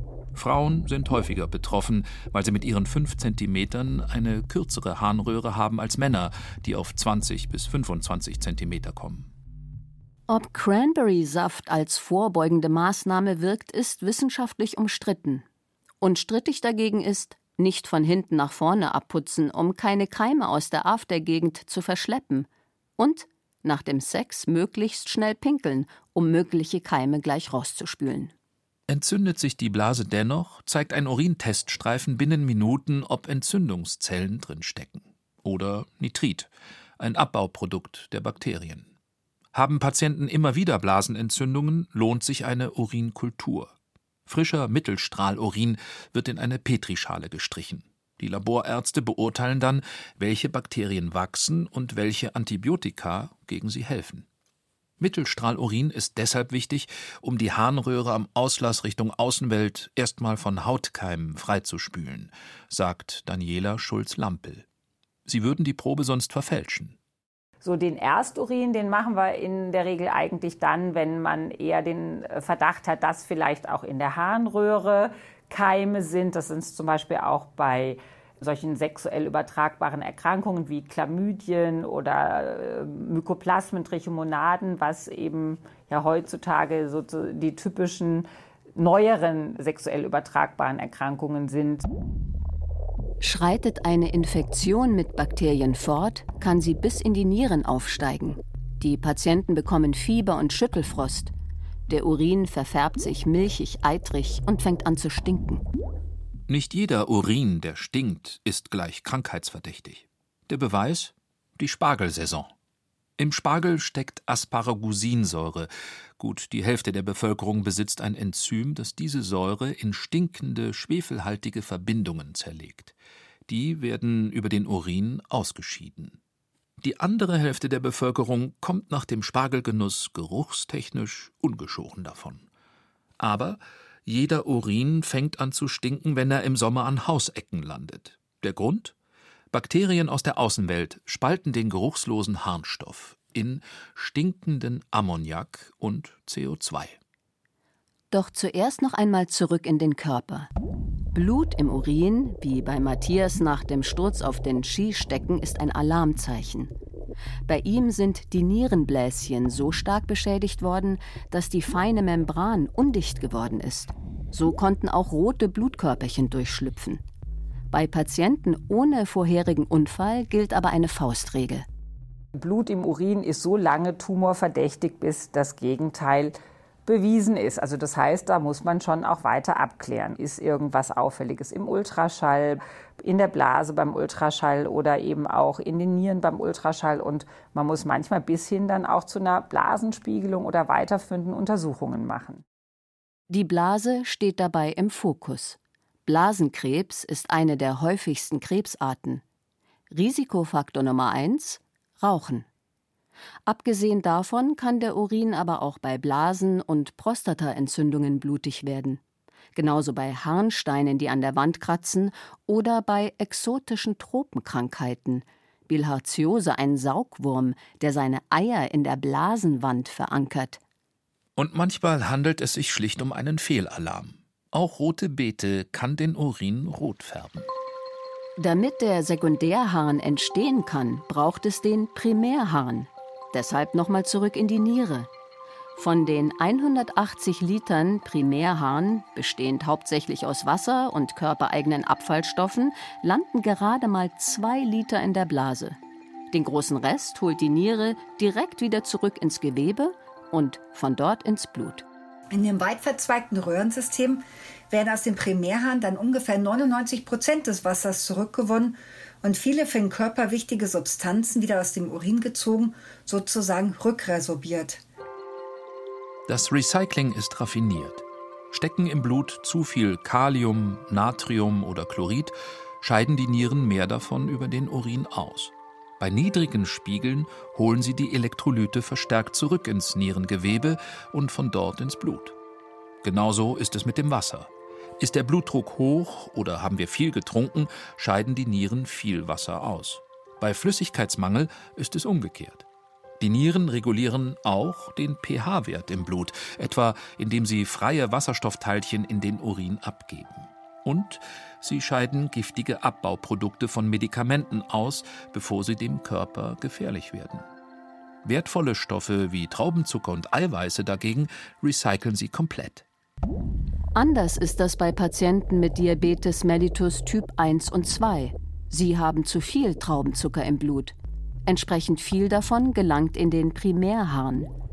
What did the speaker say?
Frauen sind häufiger betroffen, weil sie mit ihren 5 cm eine kürzere Harnröhre haben als Männer, die auf 20 bis 25 cm kommen. Ob Cranberry-Saft als vorbeugende Maßnahme wirkt, ist wissenschaftlich umstritten. Und strittig dagegen ist, nicht von hinten nach vorne abputzen, um keine Keime aus der Aftergegend zu verschleppen. Und nach dem Sex möglichst schnell pinkeln, um mögliche Keime gleich rauszuspülen. Entzündet sich die Blase dennoch, zeigt ein Urinteststreifen binnen Minuten, ob Entzündungszellen drinstecken. Oder Nitrit, ein Abbauprodukt der Bakterien. Haben Patienten immer wieder Blasenentzündungen, lohnt sich eine Urinkultur. Frischer Mittelstrahlurin wird in eine Petrischale gestrichen. Die Laborärzte beurteilen dann, welche Bakterien wachsen und welche Antibiotika gegen sie helfen. Mittelstrahlurin ist deshalb wichtig, um die Harnröhre am Auslass Richtung Außenwelt erstmal von Hautkeimen freizuspülen, sagt Daniela Schulz-Lampel. Sie würden die Probe sonst verfälschen. So den Ersturin, den machen wir in der Regel eigentlich dann, wenn man eher den Verdacht hat, dass vielleicht auch in der Harnröhre Keime sind. Das sind zum Beispiel auch bei solchen sexuell übertragbaren Erkrankungen wie Chlamydien oder äh, Mykoplasmen, Trichomonaden, was eben ja heutzutage so die typischen neueren sexuell übertragbaren Erkrankungen sind. Schreitet eine Infektion mit Bakterien fort, kann sie bis in die Nieren aufsteigen. Die Patienten bekommen Fieber und Schüttelfrost. Der Urin verfärbt sich milchig, eitrig und fängt an zu stinken. Nicht jeder Urin, der stinkt, ist gleich krankheitsverdächtig. Der Beweis? Die Spargelsaison. Im Spargel steckt Asparagusinsäure. Gut, die Hälfte der Bevölkerung besitzt ein Enzym, das diese Säure in stinkende, schwefelhaltige Verbindungen zerlegt. Die werden über den Urin ausgeschieden. Die andere Hälfte der Bevölkerung kommt nach dem Spargelgenuss geruchstechnisch ungeschoren davon. Aber jeder Urin fängt an zu stinken, wenn er im Sommer an Hausecken landet. Der Grund? Bakterien aus der Außenwelt spalten den geruchslosen Harnstoff in stinkenden Ammoniak und CO2. Doch zuerst noch einmal zurück in den Körper. Blut im Urin, wie bei Matthias nach dem Sturz auf den Skistecken, ist ein Alarmzeichen. Bei ihm sind die Nierenbläschen so stark beschädigt worden, dass die feine Membran undicht geworden ist. So konnten auch rote Blutkörperchen durchschlüpfen. Bei Patienten ohne vorherigen Unfall gilt aber eine Faustregel. Blut im Urin ist so lange tumorverdächtig, bis das Gegenteil bewiesen ist. Also das heißt, da muss man schon auch weiter abklären. Ist irgendwas Auffälliges im Ultraschall, in der Blase beim Ultraschall oder eben auch in den Nieren beim Ultraschall. Und man muss manchmal bis hin dann auch zu einer Blasenspiegelung oder weiterführenden Untersuchungen machen. Die Blase steht dabei im Fokus. Blasenkrebs ist eine der häufigsten Krebsarten. Risikofaktor Nummer 1 Rauchen. Abgesehen davon kann der Urin aber auch bei Blasen- und Prostataentzündungen blutig werden. Genauso bei Harnsteinen, die an der Wand kratzen, oder bei exotischen Tropenkrankheiten. Bilharziose, ein Saugwurm, der seine Eier in der Blasenwand verankert. Und manchmal handelt es sich schlicht um einen Fehlalarm. Auch rote Beete kann den Urin rot färben. Damit der Sekundärharn entstehen kann, braucht es den Primärharn, Deshalb nochmal zurück in die Niere. Von den 180 Litern Primärharn, bestehend hauptsächlich aus Wasser und körpereigenen Abfallstoffen, landen gerade mal zwei Liter in der Blase. Den großen Rest holt die Niere direkt wieder zurück ins Gewebe und von dort ins Blut. In dem weit verzweigten Röhrensystem werden aus dem Primärhahn dann ungefähr 99 Prozent des Wassers zurückgewonnen und viele für den Körper wichtige Substanzen wieder aus dem Urin gezogen, sozusagen rückresorbiert. Das Recycling ist raffiniert. Stecken im Blut zu viel Kalium, Natrium oder Chlorid, scheiden die Nieren mehr davon über den Urin aus. Bei niedrigen Spiegeln holen sie die Elektrolyte verstärkt zurück ins Nierengewebe und von dort ins Blut. Genauso ist es mit dem Wasser. Ist der Blutdruck hoch oder haben wir viel getrunken, scheiden die Nieren viel Wasser aus. Bei Flüssigkeitsmangel ist es umgekehrt. Die Nieren regulieren auch den pH-Wert im Blut, etwa indem sie freie Wasserstoffteilchen in den Urin abgeben. Und sie scheiden giftige Abbauprodukte von Medikamenten aus, bevor sie dem Körper gefährlich werden. Wertvolle Stoffe wie Traubenzucker und Eiweiße dagegen recyceln sie komplett. Anders ist das bei Patienten mit Diabetes mellitus Typ 1 und 2. Sie haben zu viel Traubenzucker im Blut. Entsprechend viel davon gelangt in den Primärharn.